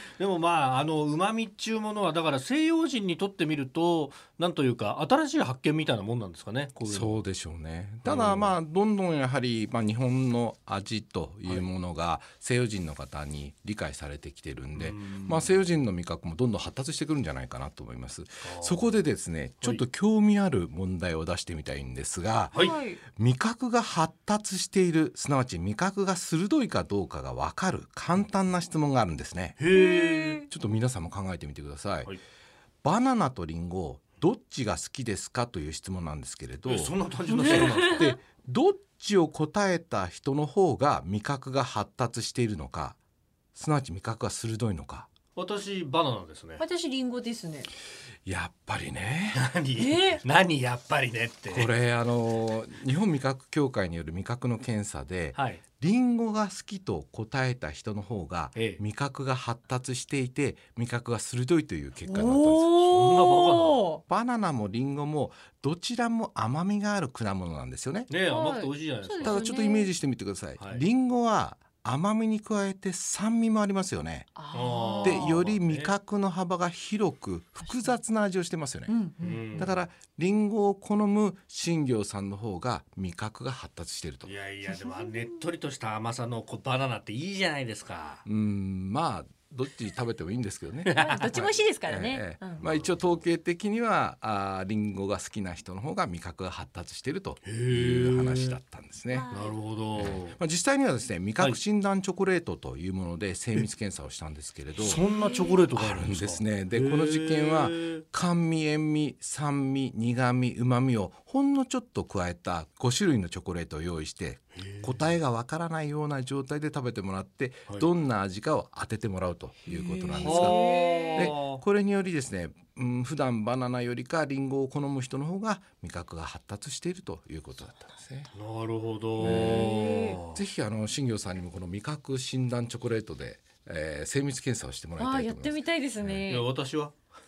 でもまああのうまみっちゅうものはだから西洋人にとってみるとなんというか新しい発見みたいなもんなんですかねこういうのそうでしょうね。ただまあどんどんやはりまあ日本の味というものが西洋人の方に理解されてきてるんで、うんまあ西洋人の味覚もどんどん発達してくるんじゃないかなと思います。そこでですね、ちょっと興味ある問題を出してみたいんですが、はいい。味覚が発達している、すなわち味覚が鋭いかどうかがわかる簡単な質問があるんですね。へえちょっと皆さんも考えてみてください。はいバナナとリンゴどっちが好きですかという質問なんですけれど、えそんな単純な質問なんですかでどっちを答えた人の方が味覚が発達しているのかすなわち味覚が鋭いのか私バナナですね私リンゴですね。やっぱりね何、え何やっぱりねってこれあの日本味覚協会による味覚の検査ではいリンゴが好きと答えた人の方がええ味覚が発達していて味覚が鋭いという結果になったんです。おお。バナナもリンゴもどちらも甘みがある果物なんですよね。ねえはい甘くて美味しいじゃないですそうかただちょっとイメージしてみてください。はいリンゴは甘みに加えて酸味もありますよね。あでーより味覚の幅が広く複雑な味をしてますようね。んうんうんだからリンゴを好む新行さんの方が味覚が発達しているとい。やいやでもあのねっとりとした甘さのこうバナナっていいじゃないですかうんまあどっち食べてもいいんですけどね。まあどっちも美味しいですから ねえ。えええうんまあ一応統計的にはあーリンゴが好きな人の方が味覚が発達しているという話だったんですね。なるほど、まあ実際にはですね味はい覚診断チョコレートというもので精密検査をしたんですけれど、そんなチョコレートがああるるんんでですかすね。でこの実験は甘味塩味酸味苦味旨味をほんのちょっと加えた5種類のチョコレートを用意して答えがわからないような状態で食べてもらって、はいどんな味かを当ててもらうということなんですが、ではこれによりですね、うん、普段バナナよりかリンゴを好む人の方が味覚が発達しているということだったんですね。あなるほど、へぜひあの新業さんにもこの味覚診断チョコレートで、えー精密検査をしてもらいあたあいやとっ思います。いてみたいですいねや。私は